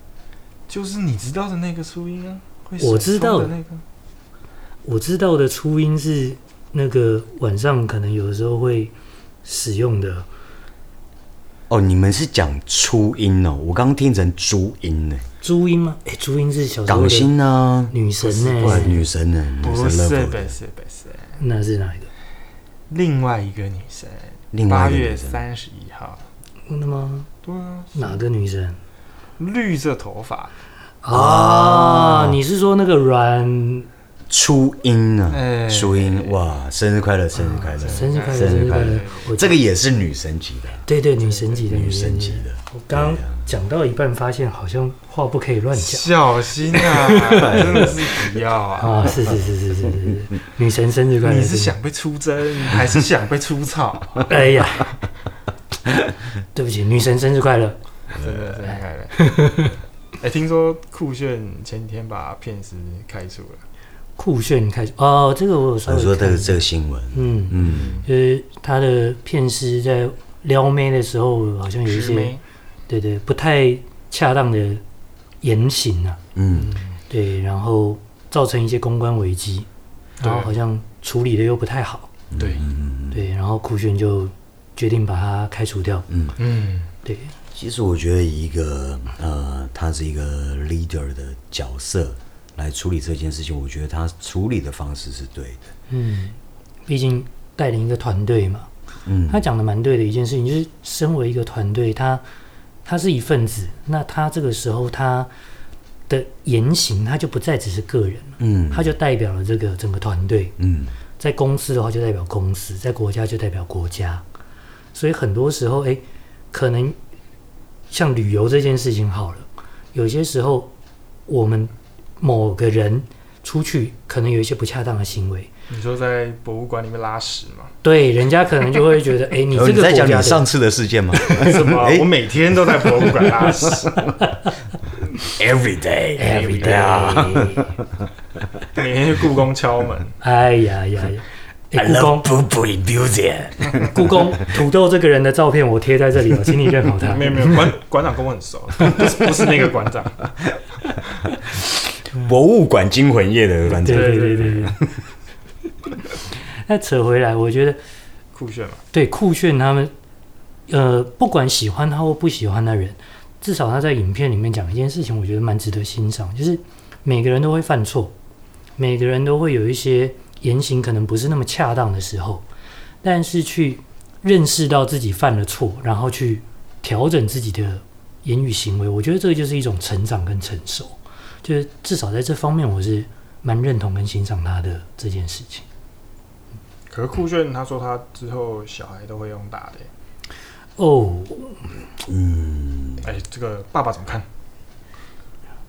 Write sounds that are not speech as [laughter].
就是你知道的那个初音啊，会我知道手冲的那个，我知道的初音是那个晚上可能有的时候会使用的，哦，你们是讲初音哦，我刚听成朱音呢，朱音吗？哎、朱音是小时候港的星啊，女神呢、不然女神呢？女不神是 love 不的是不是，那是哪一个？另外一个女生，另外八一个月女神三十一号，真的吗？对啊，哪个女神？绿色头发，啊，你是说那个阮？初音啊，哎初音哇，生日快乐，生日快乐，生日快乐，生生日日快快乐乐！我这个也是女神级的，对对，女神级的女神级级的。我刚讲到一半，发现好像话不可以乱讲小心 [laughs] 啊，真的是不要啊，啊！是是是是是是是，女神生日快乐！你是真的想被出征还是想被出草？哎呀，对不起，女神生日快乐！真的真的开了。 [laughs] 哎、听说酷炫前几天把片师开除了，酷炫开始哦，这个我有稍我微说这看个一下这个新闻，嗯，嗯，就是他的片师在撩妹的时候，好像有一师些妹对对不太恰当的言行啊，嗯，对，然后造成一些公关危机，然后好像处理的又不太好，对，嗯对，然后酷炫就决定把他开除掉，嗯，对，其实我觉得以一个呃，他是一个 leader 的角色来处理这件事情，我觉得他处理的方式是对的。嗯，毕竟带领一个团队嘛，嗯，他讲的蛮对的一件事情，就是身为一个团队，他他是一份子，那他这个时候他的言行，他就不再只是个人了，嗯，他就代表了这个整个团队，嗯在公司的话就代表公司，在国家就代表国家，所以很多时候，哎，可能像旅游这件事情好了，有些时候我们某个人出去，可能有一些不恰当的行为。你说在博物馆里面拉屎吗？对，人家可能就会觉得，哎、你哦这个在国家讲的你上次的事 [laughs] 件吗什么？我每天都在博物馆拉屎， ？Every day， every day，每天去故宫敲门。哎呀呀呀！哎、故 love 宫， Boo Boo in Museum。故宫，土豆这个人的照片我贴在这里哦，请你认好他 [laughs] 没。有没有，馆馆长跟我很熟， [laughs] 不是不是那个馆长，博物馆惊魂夜的馆对 [laughs] 长，对对对对。那扯回来，我觉得酷炫嘛，对酷炫他们，呃，不管喜欢他或不喜欢的人，至少他在影片里面讲一件事情，我觉得蛮值得欣赏，就是每个人都会犯错，每个人都会有一些言行可能不是那么恰当的时候，但是去认识到自己犯了错，然后去调整自己的言语行为，我觉得这个就是一种成长跟成熟，就是至少在这方面我是蛮认同跟欣赏他的这件事情。可是酷炫他说他之后小孩都会用打的、哦，嗯哎、这个爸爸怎么看？